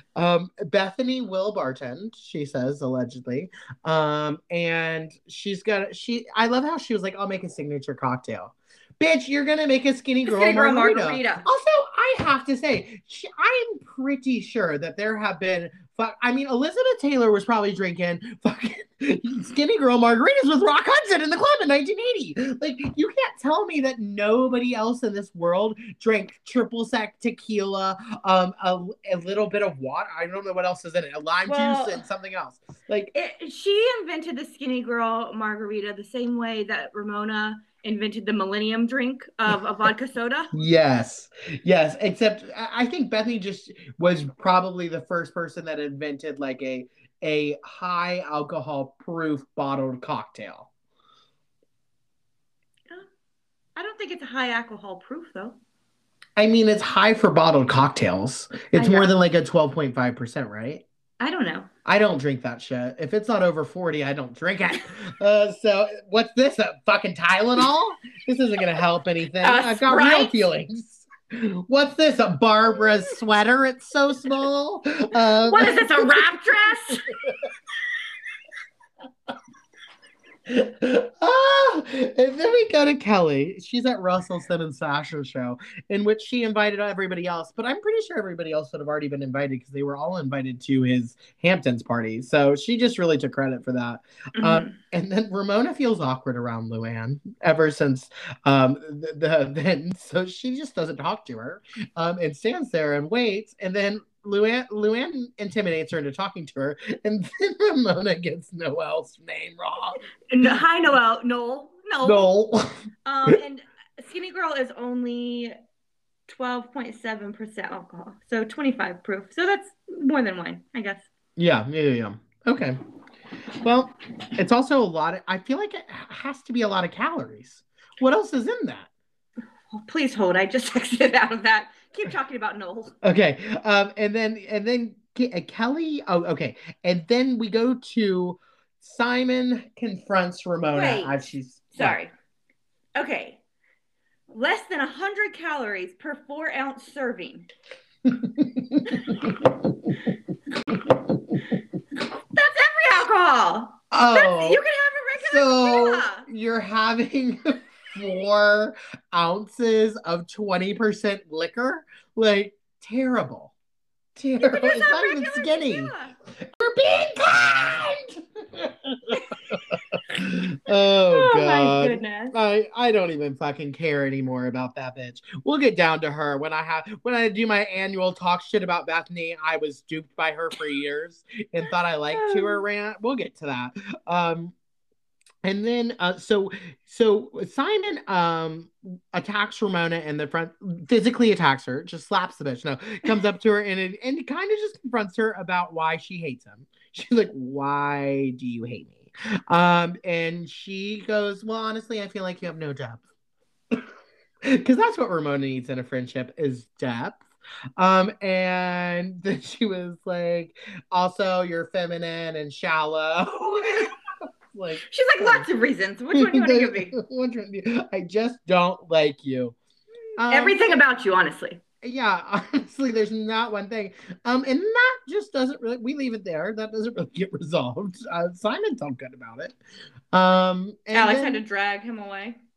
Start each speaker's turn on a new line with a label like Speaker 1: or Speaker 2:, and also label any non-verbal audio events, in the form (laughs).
Speaker 1: Um, Bethenny will bartend, she says, allegedly. Um, and she's got she I love how she was like, I'll make a signature cocktail. Bitch, you're gonna make a skinny girl,
Speaker 2: Skinny girl
Speaker 1: margarita.
Speaker 2: margarita.
Speaker 1: Also, I have to say, she, I'm pretty sure that there have been. Fuck, I mean, Elizabeth Taylor was probably drinking fucking (laughs) skinny girl margaritas with Rock Hudson in the club in 1980. Like, you can't tell me that nobody else in this world drank triple sec tequila, um, a, a little bit of water. I don't know what else is in it, a lime
Speaker 2: Well-
Speaker 1: juice and something else. Like,
Speaker 2: It, she invented the skinny girl margarita the same way that Ramona invented the millennium drink of a vodka soda. (laughs)
Speaker 1: Yes, yes. Except I think Bethenny just was probably the first person that invented like a a high alcohol proof bottled cocktail.
Speaker 2: Oh, I don't think it's a high alcohol proof though.
Speaker 1: I mean, it's high for bottled cocktails. It's more than like a twelve point five percent, right?
Speaker 2: I don't know.
Speaker 1: I don't drink that shit. If it's not over 40, I don't drink it. (laughs) Uh, so what's this? A fucking Tylenol? This isn't gonna help anything.
Speaker 2: Uh,
Speaker 1: I've got real feelings. What's this? A Barbara's sweater? It's so small. Um,
Speaker 2: What is this, a wrap dress? (laughs) (laughs)
Speaker 1: ah, and then we go to Kelly. She's at Russell and Sasha's show, in which she invited everybody else. But I'm pretty sure everybody else would have already been invited because they were all invited to his Hamptons party. So she just really took credit for that. Um, and then Ramona feels awkward around Luann ever since um, the, the then. (laughs) So she just doesn't talk to her um, and stands there and waits. And then Luann, Luann intimidates her into talking to her. And (laughs) then Ramona gets Noel's name wrong.
Speaker 2: No, hi, Noel. Noel. No.
Speaker 1: No.
Speaker 2: Um, (laughs) and Skinny Girl is only 12.7% alcohol. So 25 proof. So that's more than wine, I guess.
Speaker 1: Yeah, yeah, yeah, yeah. Okay. Well, it's also a lot of, I feel like it has to be a lot of calories. What else is in that?
Speaker 2: Oh, please hold. I just (laughs) exited out of that. Keep talking about Noel.
Speaker 1: Okay. Um, and then and then uh, Kelly. Oh, okay. And then we go to Simon confronts Ramona
Speaker 2: Wait.
Speaker 1: as she's
Speaker 2: Sorry. Okay. Less than 100 calories per four ounce serving. (laughs) That's every alcohol.
Speaker 1: oh,
Speaker 2: That's, you can have a regular
Speaker 1: so
Speaker 2: tequila.
Speaker 1: you're having (laughs) four ounces of twenty percent liquor? Like terrible, terrible.
Speaker 2: just
Speaker 1: It's not even skinny.
Speaker 2: tequila.
Speaker 1: We're being kind. (laughs) oh,
Speaker 2: Oh, my goodness.
Speaker 1: I, I don't even fucking care anymore about that bitch. We'll get down to her when I have when I do my annual talk shit about Bethenny. I was duped by her for years and thought I liked to her (sighs) rant. We'll get to that. Um and then uh so so Simon um attacks Ramona in the front physically attacks her, just slaps the bitch. No, comes up to her and and kind of just confronts her about why she hates him. She's like, "Why do you hate me?" Um, and she goes, Well, honestly, I feel like you have no depth. (laughs) Because that's what Ramona needs in a friendship is depth. Um, and (laughs) then she was like, also you're feminine and shallow. (laughs) like
Speaker 2: She's like, lots of reasons. Which one do you want to give me? (laughs)
Speaker 1: Which one do you- I just don't like you. Um,
Speaker 2: Everything about you, honestly.
Speaker 1: yeah, (laughs) honestly, there's not one thing. Um, and that just doesn't really. We leave it there. That doesn't really (laughs) get resolved. Uh, Simon felt good about it. Um, and
Speaker 2: Alex
Speaker 1: then-
Speaker 2: had to drag him away.